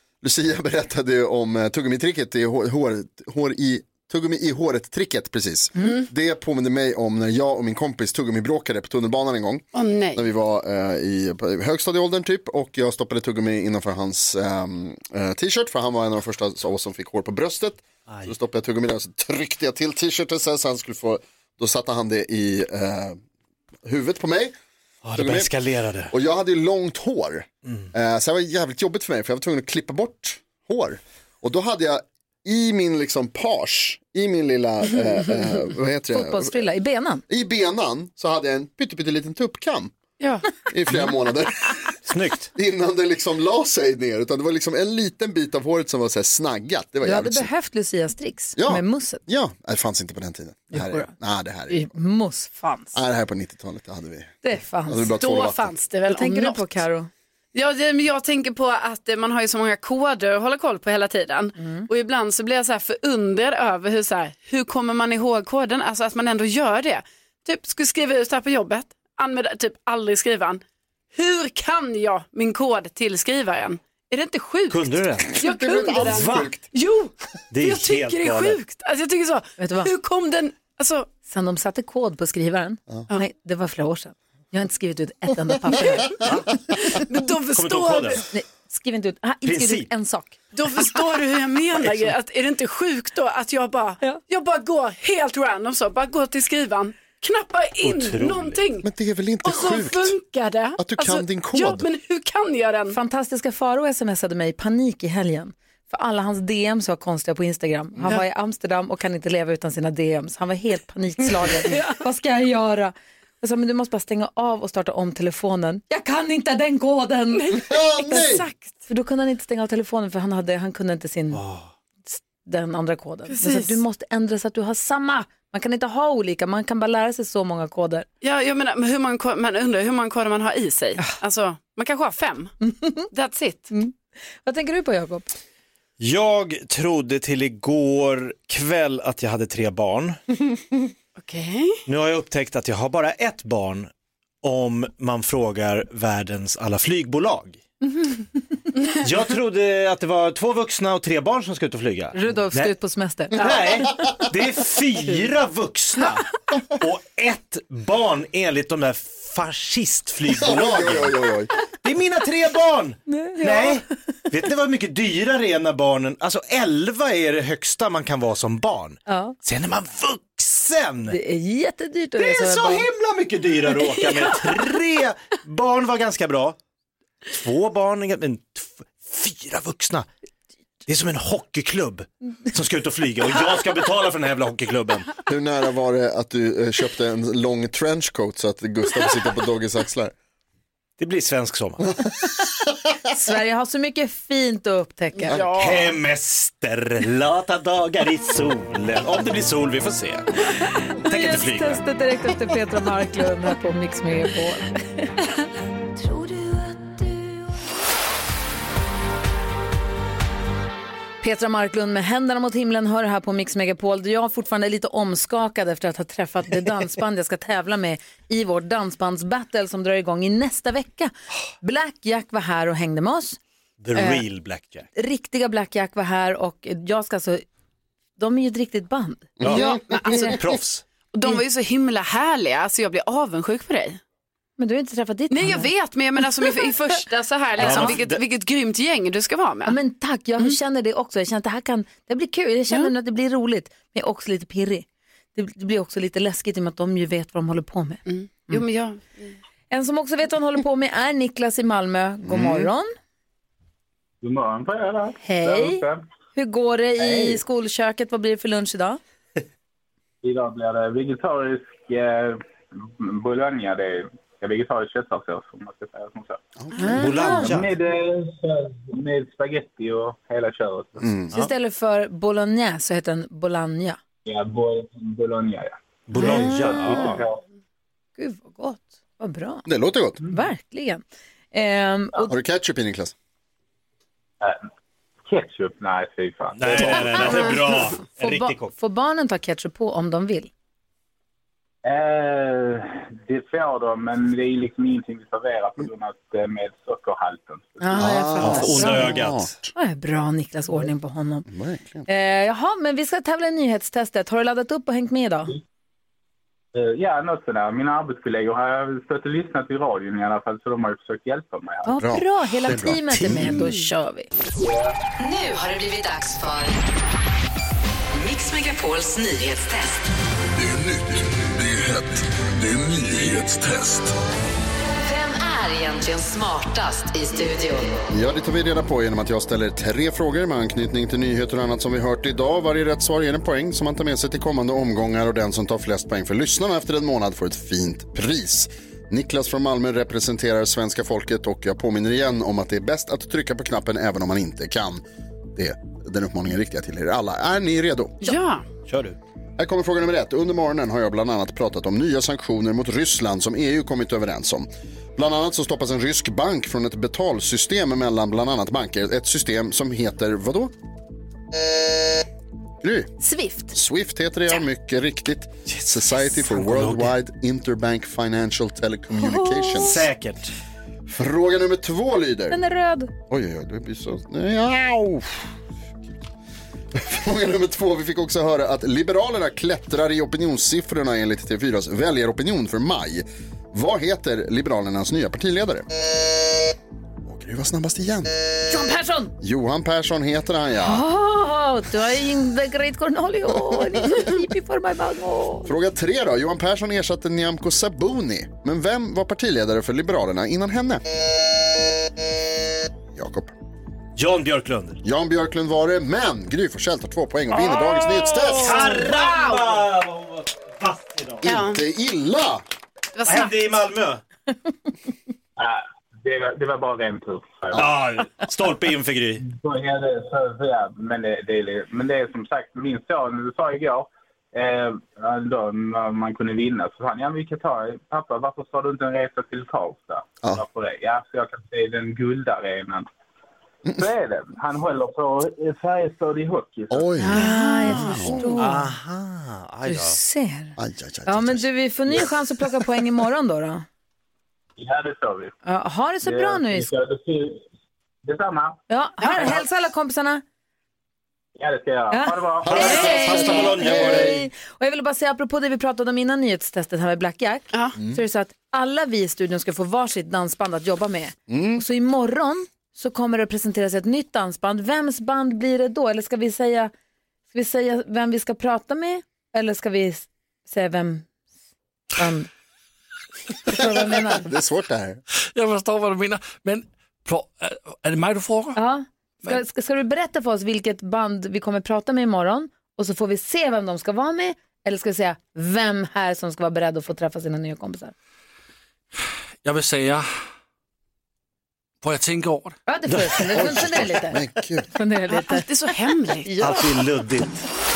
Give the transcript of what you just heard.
Lucia berättade ju om eh, tuggummitricket i hår, hår, hår i tuggummi i håret-tricket precis. Mm. Det påminner mig om när jag och min kompis tuggummibråkade på tunnelbanan en gång. Åh nej. När vi var eh, i på högstadieåldern typ och jag stoppade tuggummi innanför hans ehm, eh, t-shirt för han var en av de första av oss som fick hår på bröstet. Så stoppade jag tuggummi där och så tryckte jag till t-shirten så här så han skulle få, då satte han det i eh, huvudet på mig. det bara Tuggummi. eskalerade. Och jag hade ju långt hår. Eh, så det var jävligt jobbigt för mig för jag var tvungen att klippa bort hår. Och då hade jag i min liksom page, i min lilla, eh, eh, vad heter det? Fotbollsfrilla i benan. I benan så hade jag en pytteliten tuppkam Ja. i flera månader. Snyggt. Innan det liksom la sig ner. Utan det var liksom en liten bit av håret som var så här snaggat. Det var Du hade jävligt synd. behövt Lucias tricks Ja. med musset. Ja, det fanns inte på den tiden. Det här Jodå. är, nej, det här är, I- Muss fanns. nej, det här är på 90-talet. Det hade vi. Det fanns. Hade vi bara tvål och Då vatten. fanns det väl Vad tänker om du på något. Karo? Ja, det, men jag tänker på att eh, man har ju så många koder att hålla koll på hela tiden. Och ibland så blir jag så här förundrad över hur, så här, hur kommer man ihåg koden? Alltså att man ändå gör det. Typ, skulle skriva ut det här på jobbet, använda typ aldrig skrivaren. Hur kan jag min kod till skrivaren? Är det inte sjukt? Kunde du det? Jag Det var kunde inte alls den. sjukt. Jo, Det är jag tycker helt det är galet. sjukt. Alltså, jag tycker så, Vet du vad? hur kom den? Alltså, Sen de satte kod på skrivaren, nej, det var flera år sedan. Jag har inte skrivit ut ett enda papper. de Kommer du inte ihåg förstår, koden? nej, skriv inte ut, jag har inte skrivit ut Princip. en sak. Då förstår du hur jag menar. Att, är det inte sjukt då att jag bara, Liksom. Ja. jag bara går helt random så, bara går till skrivan, knappar in Otroligt. någonting. Men det är väl inte och så sjukt? funkar det. Alltså, Att du kan din kod. Ja, men hur kan jag den? Fantastiska Faro smsade mig i panik i helgen. För alla hans DMs var konstiga på Instagram. Han var i Amsterdam och kan inte leva utan sina DMs. Han var helt panikslagen. Vad ska jag göra? Jag sa, men du måste bara stänga av och starta om telefonen. Jag kan inte den koden! Ja, nej! Exakt. För då kunde han inte stänga av telefonen för han, hade, han kunde inte sin, Ah. s- den andra koden. Men så att Precis. du måste ändra så att du har samma. Man kan inte ha olika, man kan bara lära sig så många koder. Ja, jag menar, men hur man, ko- man undrar hur många koder man har i sig. Alltså, man kanske har fem. Mm. That's it. Vad tänker du på Jakob? Jag trodde till igår kväll att jag hade tre barn. Okej. Nu har jag upptäckt att jag har bara ett barn om man frågar världens alla flygbolag. Jag trodde att det var två vuxna och tre barn som ska ut och flyga. Rudolf ska Nej. ut på semester. Nej, det är fyra vuxna och ett barn enligt de där Oj, fascistflygbolagen. oj, oj, oj, oj. Det är mina tre barn! Nej, Vet ni vad mycket dyrare är när barnen, alltså 11 är det högsta man kan vara som barn. Ja. Sen är man vuxen! Det Det är jättedyrt att är, resa med så barn. himla mycket dyrare att åka med tre barn var ganska bra. Två barn, är- men tf- fyra vuxna. Det är som en hockeyklubb som ska ut och flyga och jag ska betala för den här jävla hockeyklubben. Hur nära var det att du eh, köpte en lång trenchcoat så att Gustav sitter på Doggys axlar? Det blir svensk sommar. Sverige har så mycket fint att upptäcka. Hemester, lata dagar i solen. Om det blir sol, vi får se. Tänk inte flyga. Testet direkt efter Petra Marklund här på Mix Megapol. Petra Marklund med händerna mot himlen hör här på Mix Megapol. Jag är fortfarande lite omskakad efter att ha träffat det dansband jag ska tävla med i vår dansbandsbattle som drar igång i nästa vecka. Blackjack var här och hängde med oss. The real blackjack. Riktiga Blackjack var här och jag ska alltså, de är ju ett riktigt band. Ja. men alltså- Proffs. Och De var ju så himla härliga, så jag blir alltså avundsjuk på dig. Men du har inte träffat ditt Nej jag vet men jag menar som i, i första så här liksom, Ja. vilket, vilket grymt gäng du ska vara med. Ja, men tack, jag känner det också. Jag känner att det här kan, det blir kul, jag känner nu att det blir roligt. Men jag är också lite pirrig. Det, det blir också lite läskigt i och med att de ju vet vad de håller på med. Jo, men jag... En som också vet vad han håller på med är Niklas i Malmö. God Mm. morgon. God morgon på er där. Hej. Där uppe. Hur går det i Hej. skolköket? Vad blir det för lunch idag? Idag blir det vegetarisk eh, bologna. Det är vegetarisk köttfärssås om man ska säga som så. Ah. Ah. Bologna. Med, eh, med spaghetti och hela köret. Mm. Så istället för bolognese så heter den bolagna. Ja, bo- bologna ja. Bologna, ja. Gud vad gott, vad bra. Det låter gott. Verkligen. Ehm, och Har du ketchup i Niklas? Ketchup? Nej, fy fan. Nej, nej, nej, nej, det är bra. får, ba- får barnen ta ketchup på om de vill? Eh, det får de, men det är liksom ingenting vi serverar på grund av att det är med sockerhalten. Ah, jag fattar. för onda Bra. ögat. Ja, bra Niklas, ordning på honom. Eh, jaha, men vi ska tävla i nyhetstestet. Har du laddat upp och hängt med idag? Eh, ja, något sådär. Mina arbetskollegor har stått och lyssnat i radion i alla fall, så de har ju försökt hjälpa mig. Ja, bra. Hela teamet är med. Då kör vi. Nu har det blivit dags för Mix Megapols nyhetstest. Det är nytt, det är hett, det är nyhetstest. Vem är egentligen smartast i studion? Ja, det tar vi reda på genom att jag ställer tre frågor med anknytning till nyheter och annat som vi hört idag. Varje rätt svar ger en poäng som man tar med sig till kommande omgångar och den som tar flest poäng för lyssnarna efter en månad får ett fint pris. Niklas från Malmö representerar svenska folket och jag påminner igen om att det är bäst att trycka på knappen även om man inte kan. Det, den uppmaningen riktar jag till er alla. Är ni redo? Ja. Kör du. Här kommer fråga nummer ett. Under morgonen har jag bland annat pratat om nya sanktioner mot Ryssland som EU kommit överens om. Bland annat så stoppas en rysk bank från ett betalsystem mellan bland annat banker. Ett system som heter vadå? Gry? Swift. Swift heter det, ja, mycket riktigt. Society for Worldwide Interbank Financial Telecommunications. Säkert. Fråga nummer två lyder. Den är röd. Oj, oj, oj, det blir så... Ja. uff. Fråga nummer två. Vi fick också höra att Liberalerna klättrar i opinionssiffrorna enligt TV4s väljaropinion för maj. Vad heter Liberalernas nya partiledare? Åh, Gry var snabbast igen. Johan Persson! Johan Persson heter han, ja. Oh, du är in the great Cornelio. Hippie for my mango. Fråga tre då. Johan Persson ersatte Nyamko Sabuni. Men vem var partiledare för Liberalerna innan henne? Jakob. Jan Björklund. Jan Björklund var det, men Gry Forssell tar två poäng och vinner dagens nyhetstest. Karamba! Inte illa! Vad hände i Malmö? Ja, det, var, det var bara ren tur. Ja, stolpe in för Gry. Så är det, så, så ja, men, det, det är, men det är som sagt, min son sa igår, eh, då, när man kunde vinna, så sa han, ja men vi kan ta, pappa varför sa du inte en resa till Karlstad? Ja. Varför det? Ja, så jag kan se den guldarenan. Så är det. Han håller på eh, Färjestad i hockey. Oj! Ah, jag förstår. Aha, Du ser. Aj, aj, aj. Ja, men du, vi får ny chans att plocka poäng imorgon då. då. Ja, det sa vi. Ja, ha det så bra nu. ska jag- det ska- Detsamma. Ja, hör, hälsa alla kompisarna. Ja, det ska jag. Ja. Ha det bra. Hej! Hej! Och jag vill bara säga, apropå det vi pratade om innan nyhetstestet här med Black Jack, så är det så att alla vi i studion ska få varsitt dansband att jobba med. Och Så imorgon så kommer det att presenteras ett nytt dansband. Vems band blir det då? Eller ska vi säga, ska vi säga vem vi ska prata med? Eller ska vi s- säga vem band? Förstår du vad jag menar? Det är svårt det här. Jag förstår vad du menar, men pro- äh, är- är det mig du frågar? Ja. Ska, Men- ska, ska du berätta för oss vilket band vi kommer prata med imorgon och så får vi se vem de ska vara med eller ska vi säga vem här som ska vara beredd att få träffa sina nya kompisar? Jag vill säga, får jag tänka över det? Ja, det får jag. Fundera- Fundera lite. Fundera lite. Allt är så hemligt. Ja. Alltid luddigt.